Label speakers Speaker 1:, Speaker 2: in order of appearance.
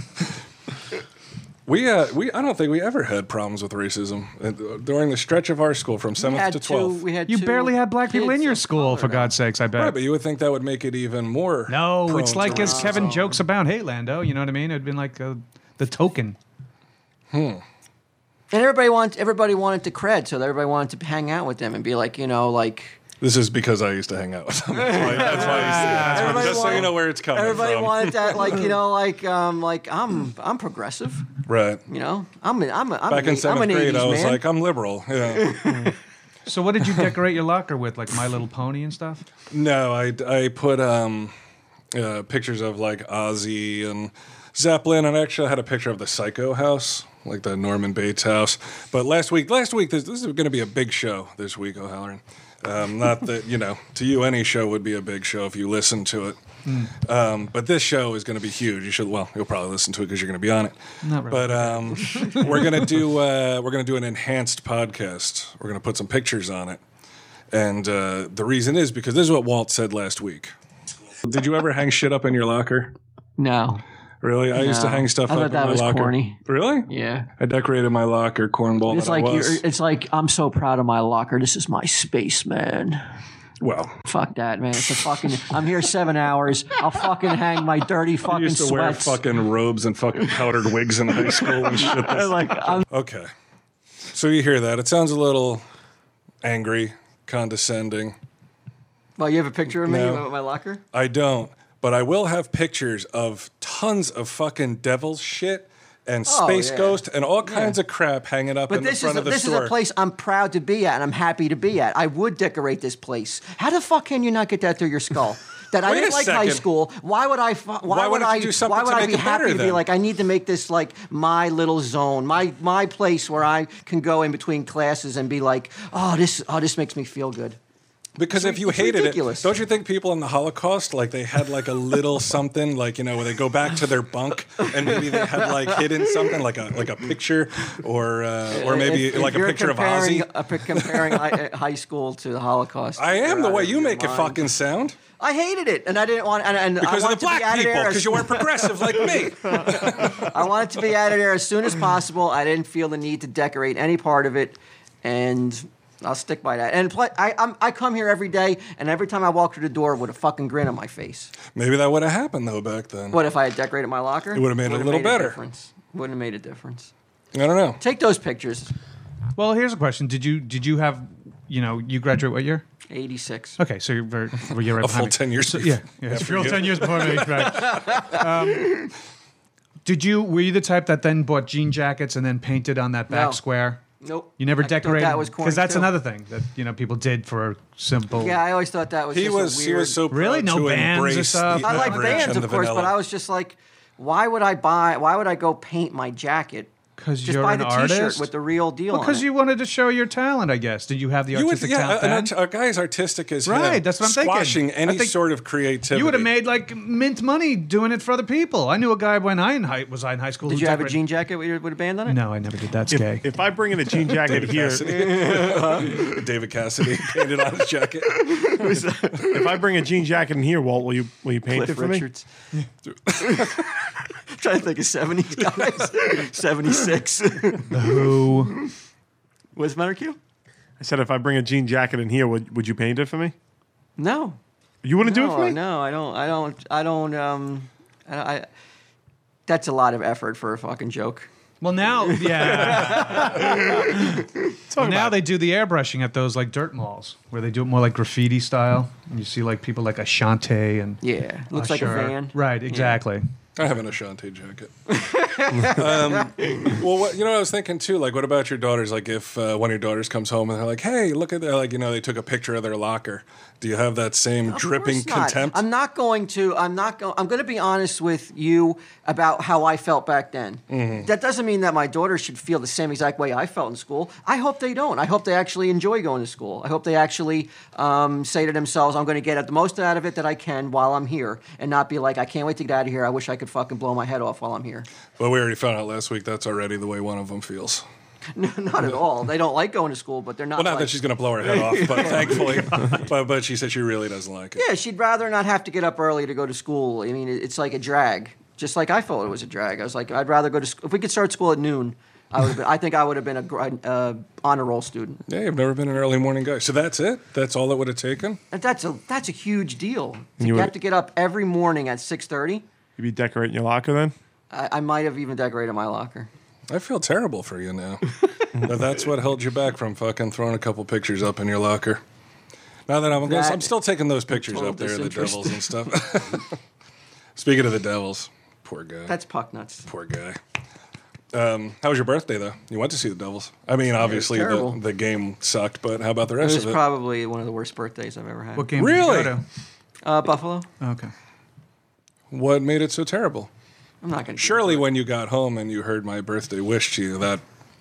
Speaker 1: we uh, we I don't think we ever had problems with racism Uh, during the stretch of our school from
Speaker 2: We
Speaker 1: seventh
Speaker 2: had
Speaker 1: to
Speaker 2: two.
Speaker 1: twelfth.
Speaker 2: We had
Speaker 3: you
Speaker 2: two
Speaker 3: barely had black people
Speaker 2: kids
Speaker 3: in your
Speaker 2: of
Speaker 3: school,
Speaker 2: color
Speaker 3: for
Speaker 2: now.
Speaker 3: God's sakes. I bet.
Speaker 1: Right, but you would think that would make it even more.
Speaker 3: No,
Speaker 1: prone
Speaker 3: it's
Speaker 1: to
Speaker 3: like as
Speaker 1: racism.
Speaker 3: Kevin jokes about, hey, Lando, you know what I mean? It'd been like uh, the token.
Speaker 2: And everybody wanted everybody wanted to cred, so everybody wanted to hang out with them and be like, you know, like
Speaker 1: This is because I used to hang out with them. That's why, that's why he's-
Speaker 2: Everybody
Speaker 1: just so
Speaker 2: wanted-
Speaker 1: you know where it's coming
Speaker 2: everybody
Speaker 1: from.
Speaker 2: wanted that, like you know, like um, like I'm I'm progressive,
Speaker 1: right.
Speaker 2: you know, I'm a, I'm a,
Speaker 1: Back
Speaker 2: I'm,
Speaker 1: in
Speaker 2: an, eight- I'm
Speaker 1: seventh
Speaker 2: an
Speaker 1: grade,
Speaker 2: 80s
Speaker 1: I was
Speaker 2: man.
Speaker 1: like, I'm liberal. Yeah.
Speaker 3: So, what did you decorate your locker with? Like My Little Pony and stuff?
Speaker 1: No, I, I put um, uh, pictures of like Ozzy and Zeppelin, and I actually had a picture of the Psycho House, like the Norman Bates house. But last week, last week, this, this is going to be a big show this week, O'Halloran. Um, not that you know, to you, any show would be a big show if you listen to it.
Speaker 3: Hmm.
Speaker 1: Um, but this show is going to be huge. You should, well, you'll probably listen to it because you're going to be on it.
Speaker 3: Not really.
Speaker 1: But um, we're gonna do uh, we're gonna do an enhanced podcast. We're gonna put some pictures on it, and uh, the reason is because this is what Walt said last week. Did you ever hang shit up in your locker?
Speaker 2: no,
Speaker 1: Really, I used to
Speaker 2: No.
Speaker 1: hang stuff
Speaker 2: I
Speaker 1: up
Speaker 2: thought
Speaker 1: in
Speaker 2: that
Speaker 1: my
Speaker 2: was
Speaker 1: locker.
Speaker 2: corny.
Speaker 1: Really?
Speaker 2: yeah.
Speaker 1: I decorated my locker cornball.
Speaker 2: It's
Speaker 1: that
Speaker 2: like
Speaker 1: I
Speaker 2: you're,
Speaker 1: was.
Speaker 2: it's like I'm so proud of my locker. This is my space, man.
Speaker 1: well,
Speaker 2: Fuck that, man. It's a fucking. I'm here seven hours. I'll fucking hang my dirty
Speaker 1: I
Speaker 2: fucking
Speaker 1: used to wear
Speaker 2: sweats.
Speaker 1: fucking robes and fucking powdered wigs in high school and shit.
Speaker 2: like I'm
Speaker 1: Okay. So you hear that? It sounds a little angry, condescending.
Speaker 2: Well, you have a picture of me
Speaker 1: No.
Speaker 2: at my locker?
Speaker 1: I don't, but I will have pictures of tons of fucking devil's shit and
Speaker 2: Oh,
Speaker 1: space
Speaker 2: yeah.
Speaker 1: ghost and all kinds of crap hanging up
Speaker 2: But
Speaker 1: in
Speaker 2: this
Speaker 1: the front
Speaker 2: is a,
Speaker 1: of the
Speaker 2: this
Speaker 1: store.
Speaker 2: is a place I'm proud to be at and I'm happy to be at. I would decorate this place. How the fuck can you not get that through your skull? That I
Speaker 1: Wait a
Speaker 2: didn't like high
Speaker 1: second.
Speaker 2: school. Why would I? fu- Why,
Speaker 1: Why
Speaker 2: would
Speaker 1: wouldn't you
Speaker 2: I?
Speaker 1: do something
Speaker 2: why would
Speaker 1: to
Speaker 2: I
Speaker 1: make
Speaker 2: be
Speaker 1: it
Speaker 2: happy
Speaker 1: better
Speaker 2: to be
Speaker 1: then?
Speaker 2: like? I need to make this like my little zone, my my place where I can go in between classes and be like, oh this oh this makes me feel good.
Speaker 1: because if you
Speaker 2: it's
Speaker 1: hated
Speaker 2: ridiculous.
Speaker 1: it, don't you think people in the Holocaust like they had like a little something like you know where they go back to their bunk and maybe they had like hidden something like a like a picture or uh, or maybe
Speaker 2: If- if
Speaker 1: like a
Speaker 2: you're
Speaker 1: picture of
Speaker 2: comparing-
Speaker 1: Ozzy.
Speaker 2: uh, p- comparing high, high school to the Holocaust.
Speaker 1: I am
Speaker 2: you're
Speaker 1: the
Speaker 2: out
Speaker 1: way
Speaker 2: of
Speaker 1: you
Speaker 2: your
Speaker 1: make it
Speaker 2: mind.
Speaker 1: fucking sound
Speaker 2: I hated it, and I didn't want. And, and
Speaker 1: because
Speaker 2: I
Speaker 1: of
Speaker 2: wanted
Speaker 1: the
Speaker 2: to be out
Speaker 1: black
Speaker 2: of there
Speaker 1: people
Speaker 2: as-
Speaker 1: because you weren't progressive like me.
Speaker 2: I wanted to be out of there as soon as possible. I didn't feel the need to decorate any part of it, and I'll stick by that. And pl- I, I'm, I come here every day, and every time I walk through the door with a fucking grin on my face.
Speaker 1: Maybe that would have happened though back then.
Speaker 2: What if I had decorated my locker?
Speaker 1: It would've made it a
Speaker 2: Would've
Speaker 1: little better.
Speaker 2: difference. Wouldn't have made a difference.
Speaker 1: I don't know.
Speaker 2: Take those pictures.
Speaker 3: Well, here's a question. Did you did you have, you know, you graduate what year?
Speaker 2: 86.
Speaker 3: Okay, so you're, very, well, you're right
Speaker 1: A
Speaker 3: behind
Speaker 1: full
Speaker 3: me.
Speaker 1: ten years.
Speaker 3: So- yeah, yeah.
Speaker 1: after
Speaker 3: You're all
Speaker 1: you.
Speaker 3: 10 years before me. Right. Um, did you, were you the type that then bought jean jackets and then painted on that back
Speaker 2: No.
Speaker 3: square?
Speaker 2: Nope.
Speaker 3: You
Speaker 2: I
Speaker 3: never
Speaker 2: thought
Speaker 3: decorated
Speaker 2: that was corny,
Speaker 3: because that's
Speaker 2: too.
Speaker 3: another thing that you know people did for simple.
Speaker 2: Yeah, I always thought that was.
Speaker 3: He
Speaker 2: just a
Speaker 3: was- he
Speaker 2: weird-
Speaker 3: was so proud Really? No to bands or embrace stuff? the
Speaker 2: I like
Speaker 3: average
Speaker 2: bands,
Speaker 3: and
Speaker 2: of
Speaker 3: the
Speaker 2: course, but
Speaker 3: vanilla.
Speaker 2: I was just like, why would I buy? Why would I go paint my jacket?
Speaker 3: 'Cause
Speaker 2: just
Speaker 3: you're
Speaker 2: buy
Speaker 3: an
Speaker 2: the T-shirt
Speaker 3: artist?
Speaker 2: with the real deal. on
Speaker 3: because
Speaker 2: it.
Speaker 3: you wanted to show your talent, I guess. Did you have the
Speaker 1: you would,
Speaker 3: artistic
Speaker 1: yeah,
Speaker 3: talent?
Speaker 1: an
Speaker 3: then?
Speaker 1: art- a guy's artistic as
Speaker 3: Right,
Speaker 1: him,
Speaker 3: that's what I'm thinking.
Speaker 1: squashing
Speaker 3: I
Speaker 1: any
Speaker 3: think
Speaker 1: sort of creativity.
Speaker 3: You would have made like mint money doing it for other people. I knew a guy when I in high, was I in high school.
Speaker 2: Did
Speaker 3: who
Speaker 2: you have a
Speaker 3: decorated-
Speaker 2: jean jacket with, your, with a band on it?
Speaker 3: No, I never did. That's gay.
Speaker 4: If I bring in a jean jacket
Speaker 1: David
Speaker 4: here,
Speaker 1: Cassidy. David Cassidy painted on his jacket.
Speaker 4: if I bring a jean jacket in here, Walt, will you will you paint
Speaker 2: Cliff
Speaker 4: it for
Speaker 2: Richards. trying to think of 70s guys. 76.
Speaker 4: me? Who?
Speaker 2: What's the matter, Q?
Speaker 4: I said if I bring a jean jacket in here, would would you paint it for me?
Speaker 2: No.
Speaker 4: You wouldn't do it
Speaker 2: No,
Speaker 4: for me?
Speaker 2: No, I don't. I don't. I don't. Um, I, I. That's a lot of effort for a fucking joke.
Speaker 3: Well, now, yeah. well, now they do the airbrushing at those like dirt malls where they do it more like graffiti style. And you see like people like Ashante and
Speaker 2: yeah,
Speaker 3: Oh,
Speaker 2: looks like a van.
Speaker 3: Right,
Speaker 1: Yeah.
Speaker 3: exactly.
Speaker 1: I have an Ashante jacket. um, well, what, you know, what I was thinking too. Like, what about your daughters? Like, if uh, one of your daughters comes home and they're like, "Hey, look at that!" Like, you know, they took a picture of their locker. Do you have that same dripping
Speaker 2: course not.
Speaker 1: contempt?
Speaker 2: I'm not going to. I'm not going. I'm going to be honest with you about how I felt back then.
Speaker 1: Mm-hmm.
Speaker 2: That doesn't mean that my daughter should feel the same exact way I felt in school. I hope they don't. I hope they actually enjoy going to school. I hope they actually um, say to themselves, "I'm going to get the most out of it that I can while I'm here," and not be like, "I can't wait to get out of here. I wish I could fucking blow my head off while I'm here."
Speaker 1: Well, we already found out last week that's already the way one of them feels.
Speaker 2: No, not at all. They don't like going to school, but they're not.
Speaker 1: well, not
Speaker 2: like-
Speaker 1: that she's going to blow her head off, but thankfully, but, but she said she really doesn't like it.
Speaker 2: Oh Yeah, she'd rather not have to get up early to go to school. I mean, it- it's like a drag. Just like I felt it was a drag. I was like, I'd rather go to school. If we could start school at noon, I would. I think I would have been a gr- uh, honor roll student.
Speaker 1: Yeah, you've never been an early morning guy, so that's it. That's all it would have taken.
Speaker 2: And that's a that's a huge deal. To
Speaker 4: You
Speaker 2: you
Speaker 4: would-
Speaker 2: have to get up every morning at six thirty.
Speaker 4: You'd be decorating your locker then.
Speaker 2: I, I might have even decorated my locker.
Speaker 1: I feel terrible for you now. but that's what held you back from fucking throwing a couple pictures up in your locker. Now that I'm, gonna-
Speaker 2: That-
Speaker 1: I'm still taking those pictures
Speaker 2: Total
Speaker 1: up there, of the
Speaker 2: disinterest.
Speaker 1: devils and stuff. Speaking of the devils, poor guy.
Speaker 2: That's puck nuts.
Speaker 1: poor guy. Um, how was your birthday though? You went to see the devils. I mean, obviously
Speaker 2: terrible.
Speaker 1: the, the game sucked, but how about the
Speaker 2: It
Speaker 1: rest
Speaker 2: was
Speaker 1: of it?
Speaker 2: probably one of the worst birthdays I've ever had.
Speaker 1: What game did you go Really? to?
Speaker 2: Uh, Buffalo.
Speaker 3: Okay.
Speaker 1: What made it so terrible?
Speaker 2: I'm not gonna.
Speaker 1: Surely, when you got home and you heard my birthday wish to you, that